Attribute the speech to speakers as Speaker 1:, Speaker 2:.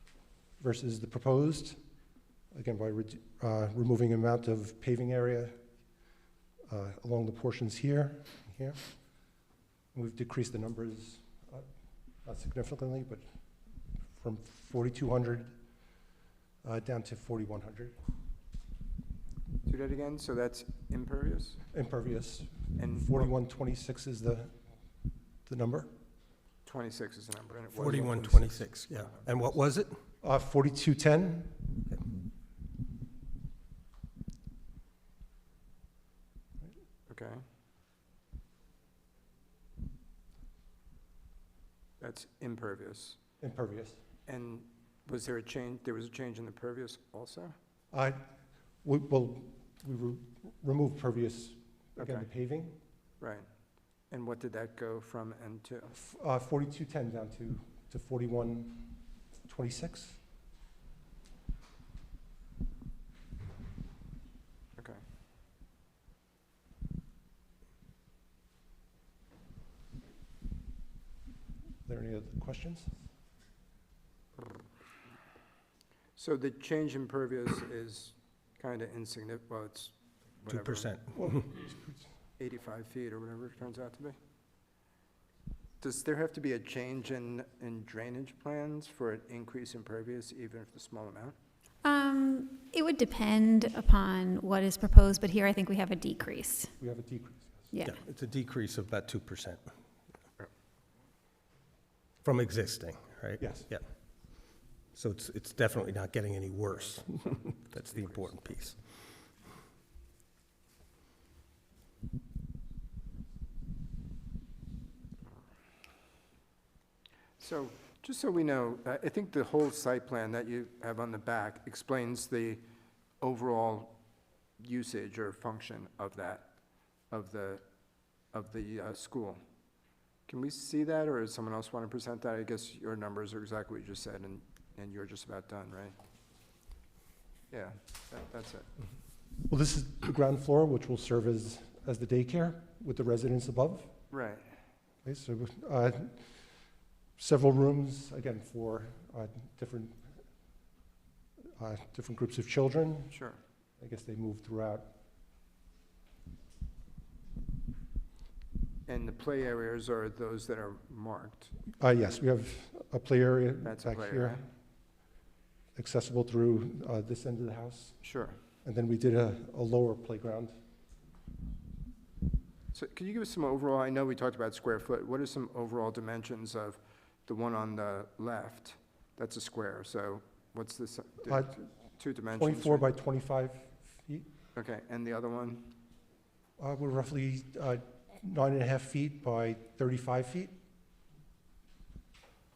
Speaker 1: versus the proposed. Again, by redu- uh, removing amount of paving area uh, along the portions here, and here. And We've decreased the numbers, uh, not significantly, but from 4,200 uh, down to 4,100
Speaker 2: Do that again, so that's impervious?
Speaker 1: impervious.
Speaker 2: And what-
Speaker 1: 4126 is the, the number.
Speaker 2: Twenty-six is the number, and it was.
Speaker 3: Forty-one twenty-six, yeah. And what was it?
Speaker 1: Uh, 4210,
Speaker 2: Okay. That's impervious.
Speaker 1: impervious.
Speaker 2: And was there a change, there was a change in the pervious also?
Speaker 1: I, we, well, we re- removed pervious, again, the
Speaker 2: Okay.
Speaker 1: paving,
Speaker 2: Right. And what did that go from and to?
Speaker 1: F- uh, 4210 down to, to 4126.
Speaker 2: Okay.
Speaker 1: Are there any other questions?
Speaker 2: So the change in pervious is kind of insignificant, well, it's
Speaker 3: Two
Speaker 2: whatever.
Speaker 3: percent.
Speaker 2: Eighty-five feet or whatever it turns out to be. Does there have to be a change in, in drainage plans for an increase in pervious, even if the small amount?
Speaker 4: Um, it would depend upon what is proposed, but here I think we have a decrease.
Speaker 1: We have a decrease.
Speaker 4: Yeah.
Speaker 3: It's a decrease of about two percent.
Speaker 2: Yeah.
Speaker 3: From existing, right?
Speaker 1: Yes.
Speaker 3: Yeah. So it's, it's definitely not getting any worse. That's the important piece.
Speaker 2: So, just so we know, uh, I I think the whole site plan that you have on the back explains the overall usage or function of that, of the, of the uh, school. Can we see that, or does someone else want to present that? I guess your numbers are exactly what you just said, and, and you're just about done, right? Yeah, that- that's it.
Speaker 1: Well, this is the ground floor, which will serve as, as the daycare with the residents above.
Speaker 2: Right.
Speaker 1: Okay, so, uh, several rooms, again, for, uh, different, uh, different groups of children.
Speaker 2: Sure.
Speaker 1: I guess they move throughout.
Speaker 2: And the play areas are those that are marked.
Speaker 1: Uh, yes, we have a play area
Speaker 2: That's a
Speaker 1: back
Speaker 2: play area.
Speaker 1: here, accessible through, uh, this end of the house.
Speaker 2: Sure.
Speaker 1: And then we did a, a lower playground.
Speaker 2: So can you give us some overall, I know we talked about square foot, what are some overall dimensions of the one on the left? That's a square, so what's this, uh, di-
Speaker 1: Uh,
Speaker 2: two dimensions?
Speaker 1: twenty-four
Speaker 2: right?
Speaker 1: by twenty-five feet,
Speaker 2: Okay, and the other one,
Speaker 1: uh, we're roughly, uh, nine and a half feet by thirty-five feet.